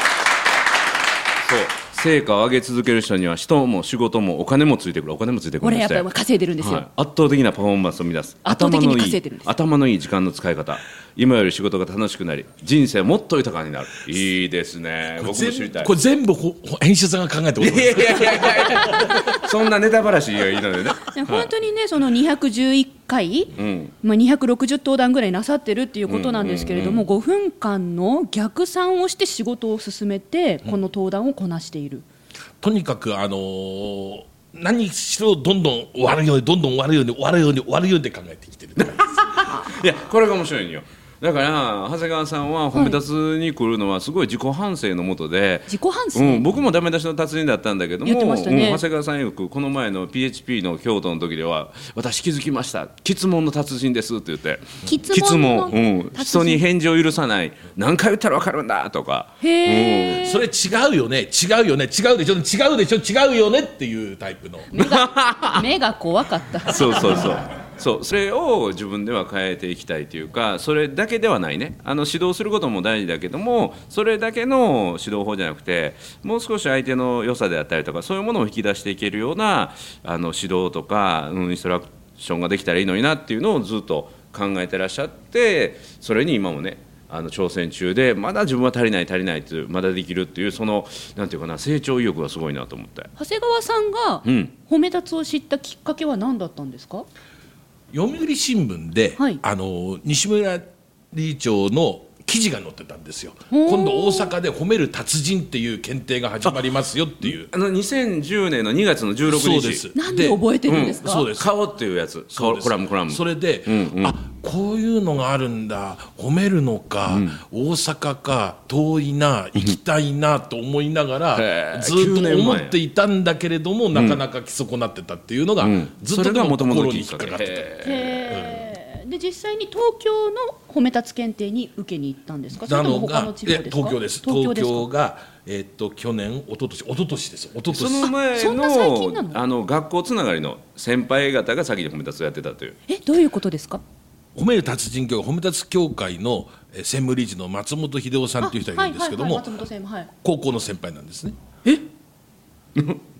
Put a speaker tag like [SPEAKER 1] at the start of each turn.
[SPEAKER 1] そう成果を上げ続ける人には人も仕事もお金もついてくるお金もついてく
[SPEAKER 2] こ
[SPEAKER 1] る
[SPEAKER 2] れやっ
[SPEAKER 1] で
[SPEAKER 2] ぱり稼いでるんですよ、
[SPEAKER 1] はい、圧倒的なパフォーマンスを生み出す
[SPEAKER 2] 圧倒的に稼いでるんです
[SPEAKER 1] 頭のいい頭のいい時間の使い方今より仕事が楽しくなり人生もっと豊かになるいいですね僕も知りたい
[SPEAKER 3] これ全部ほほ編集さんが考えてこと
[SPEAKER 1] いやいやいやいやそんなネタばらしがいいのでね
[SPEAKER 2] ね本当にね、その211回、
[SPEAKER 1] ん
[SPEAKER 2] まあ、260登壇ぐらいなさってるっていうことなんですけれども、5分間の逆算をして仕事を進めて、この登壇をこなしている。
[SPEAKER 3] とにかくあのー何しろどんどん終わるようにどんどん終わるように終わるように終わるようにって考えてきてる
[SPEAKER 1] いやこれが面白いんよだから長谷川さんは褒め立つに来るのはすごい自己反省のもとで、
[SPEAKER 2] 自己反省、
[SPEAKER 1] うん、僕もダメ出しの達人だったんだけども、
[SPEAKER 2] 言ってましたね
[SPEAKER 1] うん長谷川さんよくこの前の PHP の京都の時では私気づきました質問の達人ですって言って
[SPEAKER 2] 詰
[SPEAKER 1] 問うん、
[SPEAKER 2] 達
[SPEAKER 1] 人
[SPEAKER 2] 人
[SPEAKER 1] に返事を許さない何回言ったら分かるんだとか
[SPEAKER 2] へえ、
[SPEAKER 3] それ違うよね違うよね違うでしょ違うでしょ違うよねっていうタイプの
[SPEAKER 2] 目が目が怖かった。
[SPEAKER 1] そうそうそうそうそれを自分では変えていきたいというかそれだけではないねあの指導することも大事だけどもそれだけの指導法じゃなくてもう少し相手の良さであったりとかそういうものを引き出していけるようなあの指導とか、うん、インストラクションができたらいいのになっていうのをずっと考えてらっしゃってそれに今もねあの挑戦中でまだ自分は足りない足りないっていうまだできるっていうそのなんていうかな成長意欲がすごいなと思って。
[SPEAKER 2] 長谷川さんが
[SPEAKER 1] うん
[SPEAKER 2] 褒め立つを知ったきっかけは何だったんですか、
[SPEAKER 3] 読売新聞で、
[SPEAKER 2] はい
[SPEAKER 3] あの西村理事長の記事が載ってたんですよ
[SPEAKER 2] ほう
[SPEAKER 3] 今度大阪で褒める達人っていう検定が始まりますよっていう
[SPEAKER 1] あの2010年の2月の16日
[SPEAKER 3] そうです
[SPEAKER 2] なんで覚えてるんですか、
[SPEAKER 3] そうです
[SPEAKER 1] 顔っていうやつ
[SPEAKER 3] そうです
[SPEAKER 1] コラムコラム
[SPEAKER 3] それで、
[SPEAKER 1] うん
[SPEAKER 3] あこういうのがあるんだ褒めるのか、大阪か遠いな行きたいなと思いなが
[SPEAKER 1] へえ
[SPEAKER 3] らずっ
[SPEAKER 1] 9
[SPEAKER 3] と
[SPEAKER 1] 年
[SPEAKER 3] 思
[SPEAKER 1] 前
[SPEAKER 3] っていたんだけれどもなかなか来損なってたっていうのが、
[SPEAKER 1] うん
[SPEAKER 3] ずっと
[SPEAKER 1] それ
[SPEAKER 3] で
[SPEAKER 1] が
[SPEAKER 3] も
[SPEAKER 1] 元々の
[SPEAKER 3] 心
[SPEAKER 1] きっ
[SPEAKER 3] に引っ
[SPEAKER 1] か
[SPEAKER 3] か
[SPEAKER 1] け
[SPEAKER 3] かってた。
[SPEAKER 2] へえで実際に東京の褒め立つ検定に受けに行ったんですかそれ
[SPEAKER 3] な
[SPEAKER 2] とも
[SPEAKER 3] の
[SPEAKER 2] 他
[SPEAKER 3] が
[SPEAKER 2] の地方です
[SPEAKER 3] え
[SPEAKER 2] か
[SPEAKER 3] 東京です
[SPEAKER 2] 東
[SPEAKER 3] 東
[SPEAKER 2] 京
[SPEAKER 3] 京
[SPEAKER 2] ですか
[SPEAKER 3] が、えーっと去年一昨年一昨年です一昨
[SPEAKER 1] そ
[SPEAKER 3] 年
[SPEAKER 1] の前
[SPEAKER 2] そんな最近な
[SPEAKER 1] の
[SPEAKER 2] の
[SPEAKER 1] あの学校つながりの先輩方が先に褒めたつをやってたという
[SPEAKER 2] えどういうことですか
[SPEAKER 3] 褒める達人協会褒め立つ協会のえー専務理事の松本秀夫さんっていう人がいるんですけども、
[SPEAKER 2] あはいはいはい松本専務はい
[SPEAKER 3] 高校の先輩なんですね